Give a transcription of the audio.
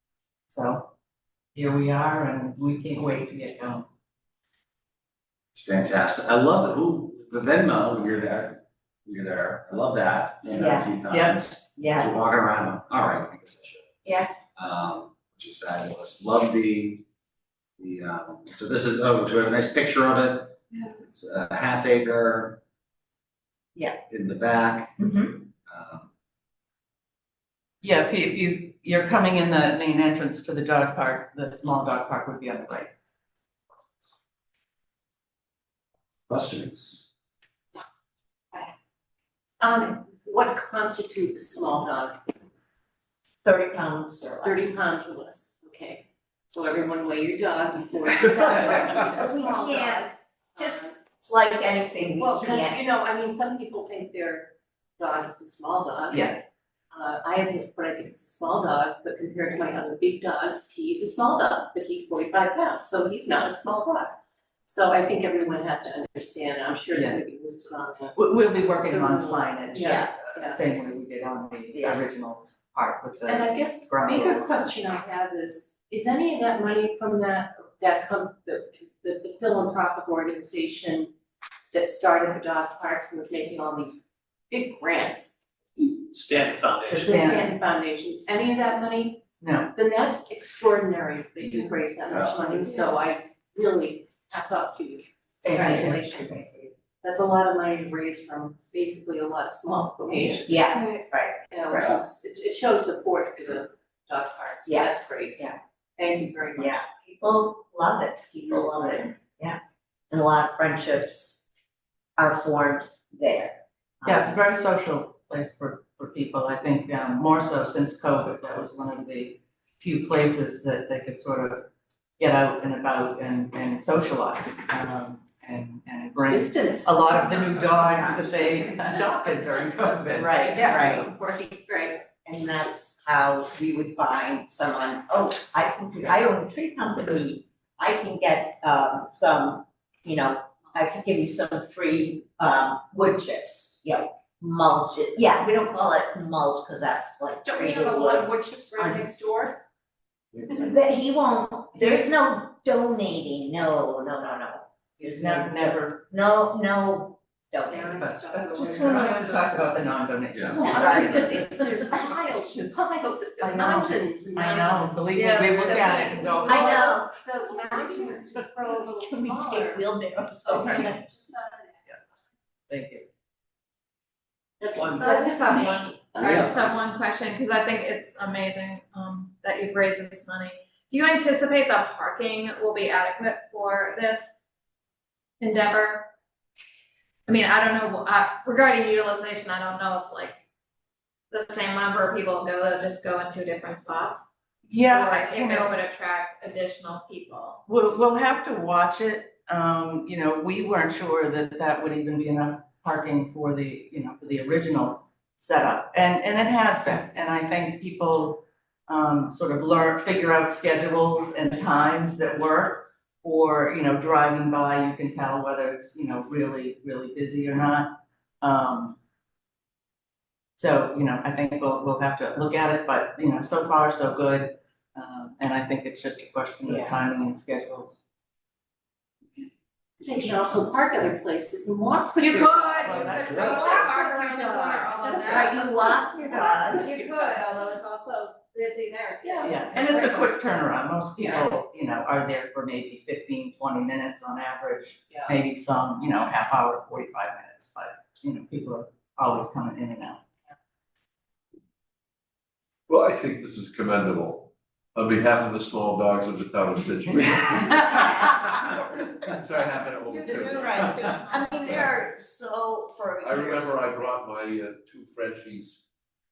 so here we are and we can't wait to get going. It's fantastic. I love it. Ooh, the Venmo, when you're there, when you're there. I love that. You know, a few Yeah. times. Yeah, To walk around, all right, I guess I should. yes, Um, which is fabulous. Love the, the, um, so this is, oh, so we have a nice picture of it. Yeah. It's a half acre. Yeah. In the back. Mm-hmm. Um, Yeah, if you, if you, you're coming in the main entrance to the dog park, the small dog park would be on the right. Questions? Um, what constitutes a small dog? thirty pounds or less. Thirty pounds or less, okay? So everyone weigh your dog before you have one. It's a small We can't dog. Just like anything, Well, we because, can't, you know, I mean, some people think their dog is a small dog. Yeah. Uh, I haven't, but I think it's a small dog, but compared to my other big dogs, he's a small dog, but he's forty-five pounds, so he's not a small dog. So I think everyone has to understand, I'm sure it's Yeah. gonna be listed on the We, we'll be working on signage, Yeah, uh, same way we did on the Yeah. original park with And the I guess ground Bigger rules. question I have is, is any of that money from that, that come, the, the the philanthropic organization that started the dog parks and was making all these big grants, Stanton The Foundation. the stand- Stanton Foundation, any of that money? No. Then that's extraordinary that you've raised that much money, so I really hats off to you. Congratulations. That's a lot of money to raise from basically a lot of small donations, yeah, you know, which Right. is, it, it shows support to the dog parks, so Yeah. that's great. Yeah. Thank you very much. yeah, people love it, people love it, yeah. And a lot of friendships are formed there. Um, Yeah, it's a very social place for, for people, I think, um, more so since COVID, that was one of the few places that they could sort of get out and about and, and socialize, um, and, and bring Distance. a lot of the new dogs that they adopted during COVID. Right, right, Right, right. and that's how we would find someone, oh, I can, I own a tree company, I can get, um, some, you know, I can give you some free, um, wood chips, you know, mulch, it- yeah, we don't call it mulch, cause that's like Don't we treated wood. have a lot of wood chips right Um, next door? That he won't, there's no donating, no, no, no, no. There's Never, never, No, no, donating. Now I'm but stuck that's over just here. when I was talking about the non-donations. Yeah. Well, I Sorry. mean, but it's- there's piles and piles I know. and mountains and I know, mountains. believe me, Yeah, we look they're at it and big. go, "Oh, I know. Those mountains to grow a little Can we smaller. take wheelbarrows over Okay, there? just not an thank you. That's One. I just have one, I Yeah. just have one question, because I think it's amazing, um, that you've raised this money. Do you anticipate that parking will be adequate for this endeavor? I mean, I don't know, uh, regarding utilization, I don't know if like the same number of people go, they'll just go in two different spots. Yeah, Or I- you if know, it would attract additional people. We'll, we'll have to watch it, um, you know, we weren't sure that that would even be enough parking for the, you know, for the original setup, and, and it has been, and I think people um, sort of learn, figure out schedules and times that work, or, you know, driving by, you can tell whether it's, you know, really, really busy or not. Um, so, you know, I think we'll, we'll have to look at it, but, you know, so far, so good, um, and I think it's just a question Yeah. of timing and schedules. They can also park other places and walk. with You their could, you could dog. put right. a car around the corner, although Right, that, you walk your dog, you could, although it's also busy there too. Yeah. Yeah, and it's a quick turnaround, most people, you know, are there for maybe 15, 20 minutes on average, Yeah. maybe some, you know, half hour, forty-five minutes, but, you know, people are always coming in and out. Well, I think this is commendable on behalf of the small dogs of the town of Situate. Sorry, I have it over You're too. doing Right. too small. I mean, there are so for I remember I brought my uh, two Frenchies